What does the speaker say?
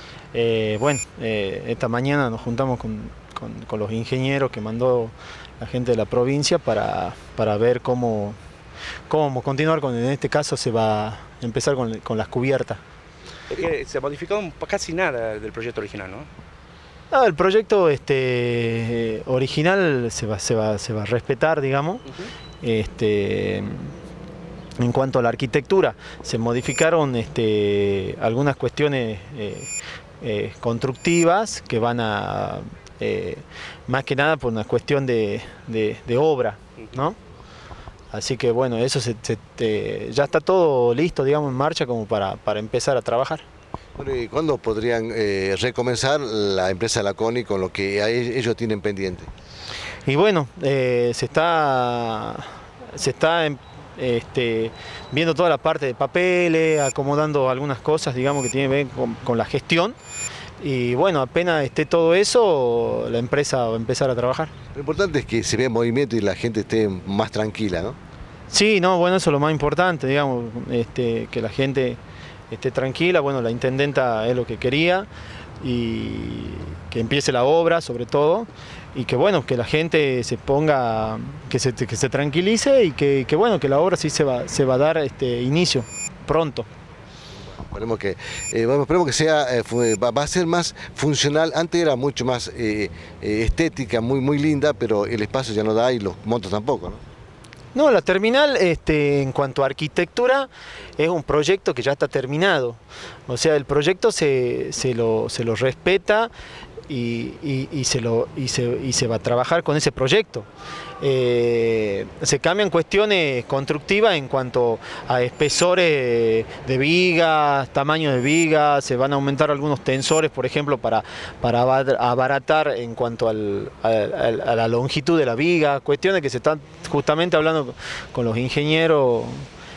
Eh, bueno, eh, esta mañana nos juntamos con, con- con los ingenieros que mandó la gente de la provincia para, para ver cómo, cómo continuar con, en este caso se va a empezar con, con las cubiertas. Es que se ha modificado casi nada del proyecto original, ¿no? Ah, el proyecto este, original se va, se, va, se va a respetar, digamos. Este, en cuanto a la arquitectura, se modificaron este, algunas cuestiones eh, eh, constructivas que van a, eh, más que nada por una cuestión de, de- de obra, ¿no? Así que bueno, eso se- se- te- ya está todo listo, digamos, en marcha como para, para empezar a trabajar. Bueno, ¿y cuándo podrían eh, recomenzar la empresa La CONI con lo que e- ellos tienen pendiente? Y bueno, eh, se está, se está em, este, viendo toda la parte de papeles, acomodando algunas cosas, digamos, que tienen que ver con, con la gestión. Y bueno, apenas esté todo eso, la empresa va a empezar a trabajar. Lo importante es que se vea movimiento y la gente esté más tranquila, ¿no? Sí, no, bueno, eso es lo más importante, digamos, este, que la gente esté tranquila. Bueno, la intendenta es lo que quería y que empiece la obra, sobre todo, y que bueno, que la gente se ponga, que se, que se tranquilice y que, que, bueno, que la obra sí se va, se va a dar este inicio pronto. Esperemos que, eh, bueno, esperemos que sea, eh, fu- va, a ser más funcional. Antes era mucho más eh, eh, estética, muy, muy linda, pero el espacio ya no da y los montos tampoco, ¿no? No, la terminal este, en cuanto a arquitectura es un proyecto que ya está terminado. O sea, el proyecto se, se lo, se lo respeta y, y- y se lo, y, se, y se va a trabajar con ese proyecto. Eh, se cambian cuestiones constructivas en cuanto a espesores de vigas, tamaño de vigas, se van a aumentar algunos tensores, por ejemplo, para, para abar- abaratar en cuanto al- a la longitud de la viga, cuestiones que se están justamente hablando con los ingenieros